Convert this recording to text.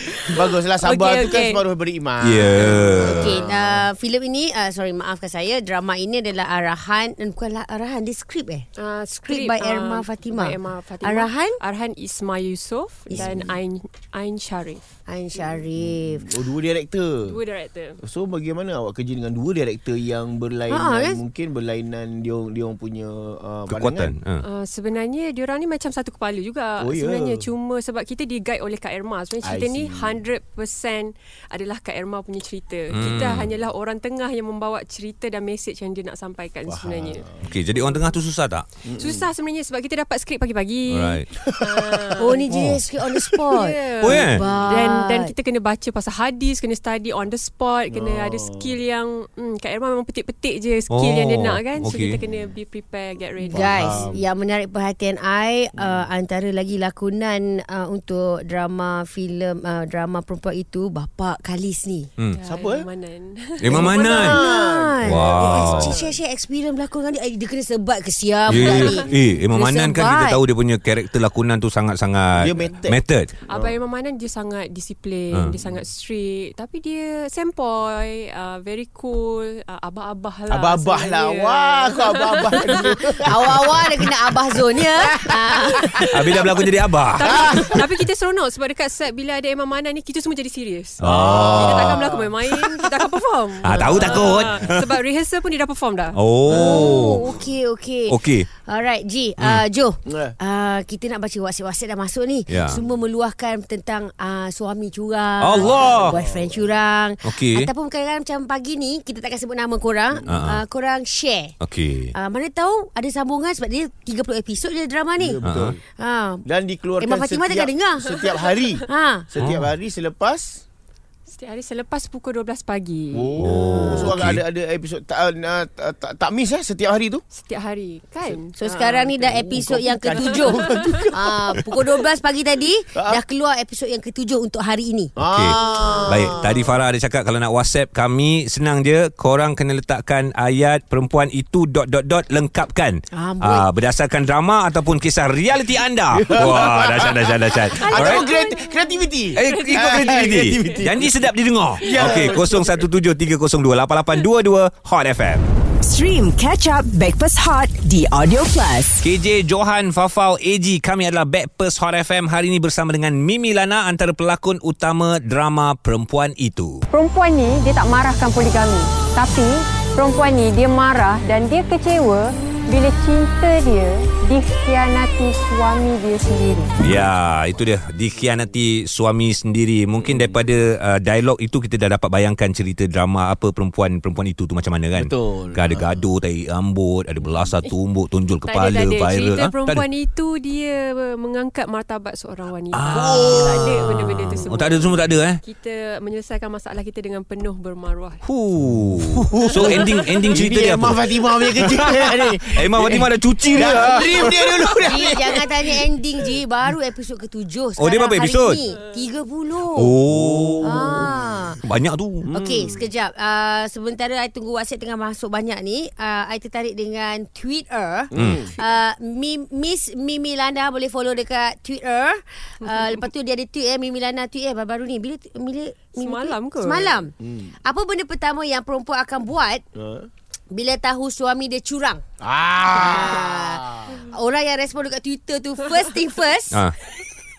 Baguslah sabar Okey, okay, tu kan okey. separuh beriman. Ya. Yeah. Okay, uh, filem ini uh, sorry maafkan saya drama ini adalah arahan dan bukan lah, arahan dia skrip eh. Uh, Script by Erma Fatimah. by Erma Fatimah. Arahan? Arahan Ismail Yusof dan Ain Ain Sharif. Ain Syarif. Oh, dua director. Dua director. So bagaimana awak kerja dengan dua director yang berlainan Ha, kan? mungkin berlainan dia dia orang punya uh, Kekuatan. Ha. Uh, sebenarnya diorang ni macam satu kepala juga Oh, ya. sebenarnya cuma sebab kita di guide oleh Kak Erma sebenarnya I cerita ni see. 100% adalah Kak Erma punya cerita hmm. kita hanyalah orang tengah yang membawa cerita dan mesej yang dia nak sampaikan Faham. sebenarnya Okay, jadi orang tengah tu susah tak? susah sebenarnya sebab kita dapat skrip pagi-pagi Alright. Hmm. Oh ni dia skrip on the spot. Yeah. Oh, eh? Hebat. Dan dan kita kena baca pasal hadis, kena study on the spot, Oh. kena ada skill yang hmm, Kak Irma memang petik-petik je skill Oh, yang dia nak kan. So okay. kita kena be prepared, get ready. Guys, yang menarik perhatian I uh, antara lagi lakonan uh, untuk drama filem uh, drama perempuan itu Bapak Kalis ni. Dan Hmm. Siapa, eh? Manan. Memang Manan. Kan? Wow. Eh, Share share experience berlakon dengan dia. Eh, Dia kena sebat ke siam pula Yeah. ni. Eh, Imam Kena Manan kan sebat. kita tahu dia punya karakter lakonan tu sangat-sangat Dia method. method. Abang Irma Manan dia sangat disiplin, Ah. Hmm. dia sangat strict. Tapi dia sempoi, uh, very cool, uh, abah-abah lah. Abah-abah Ya. lah. sebenarnya. Wah, aku abah-abah. Awal-awal dia kena abah zone ya. Ah. Habis dah berlakon jadi abah. Tapi, tapi kita seronok sebab dekat set bila ada Irma Manan ni kita semua jadi serius. Oh. Kita takkan berlakon main-main, kita akan perform. Ah, tahu takut. Ah, sebab rehearsal pun dia dah perform dah. Oh. Oh, okey okey. Okey. Alright, Ji. Hmm. Uh, Jo. Eh. Uh, kita nak baca whatsapp-whatsapp dah masuk ni. Ya. Semua meluahkan tentang uh, suami curang. uh, Allah. Boyfriend curang. Okey. Ataupun kadang-kadang macam pagi ni, kita takkan sebut nama korang. Ah, ah. Uh, korang share. Okey. Uh, mana tahu ada sambungan sebab dia 30 episod dia drama ni. Ya, betul. Ha. Dan dikeluarkan Emma Fatimah setiap, tengah dengar. setiap hari. Ha. Setiap hari selepas Setiap hari selepas pukul 12 pagi. Oh, so okey. ada ada episod tak uh, tak, tak, tak miss eh setiap hari tu. Setiap hari kan Ah, So sekarang ni dah episod yang ketujuh. Ah, pukul 12 pagi tadi Ah. dah keluar episod yang ketujuh untuk hari ini. Okey. Baik, tadi Farah ada cakap kalau nak WhatsApp kami senang je, korang kena letakkan ayat perempuan itu dot dot dot lengkapkan. Amboi. Ah, berdasarkan drama ataupun kisah realiti anda. Wah, dahsyat dahsyat dahsyat. Atau kreat- kreativiti. Eh, ikut kreativiti. Janji sedap didengar. Ya. Okey, 0173028822 Hot FM. Stream Catch Up Backpass Hot The Audio Plus. KJ Johan Fafau AG kami adalah Backpers Hot FM hari ini bersama dengan Mimi Lana antara pelakon utama drama Perempuan Itu. Perempuan ni dia tak marahkan poligami. Tapi perempuan ni dia marah dan dia kecewa bila cinta dia dikhianati suami dia sendiri. Ya, itu dia dikhianati suami sendiri. Hmm. Mungkin daripada uh, dialog itu kita dah dapat bayangkan cerita drama apa perempuan perempuan itu tu macam mana kan? Betul. Kan Ada gaduh, tahi rambut, ada belasah tumbuk, tunjul Eh, tak kepala, ada, tak ada. viral. Cerita Ah, tak perempuan ada? itu dia mengangkat martabat seorang wanita. Ah. Tak ada benda-benda tu semua. Oh, tak ada semua tak ada eh? Kita menyelesaikan masalah kita dengan penuh bermaruah. Huh. So ending ending cerita dia Ini Emma apa? Fatimah punya kerja ni. Emma Fatimah dah cuci dia. Dah dream dia dulu dah. Ji, jangan tanya ending Ji Baru episod ketujuh Oh, dia Sekarang berapa hari episod? ni, 30 Oh. Ah. Banyak tu. Okey, sekejap. Uh, sementara I tunggu WhatsApp tengah masuk banyak ni, uh, I tertarik dengan Twitter. Hmm. Uh, Mi- Miss Mimi Lana boleh follow dekat Twitter. Uh, lepas tu dia ada tweet eh Mimi Lana tweet eh baru-baru ni. Bila tu- bila Mimi Semalam tweet? ke? Semalam. Hmm. Apa benda pertama yang perempuan akan buat bila tahu suami dia curang? Ah. Orang yang respon dekat Twitter tu First thing first Ah.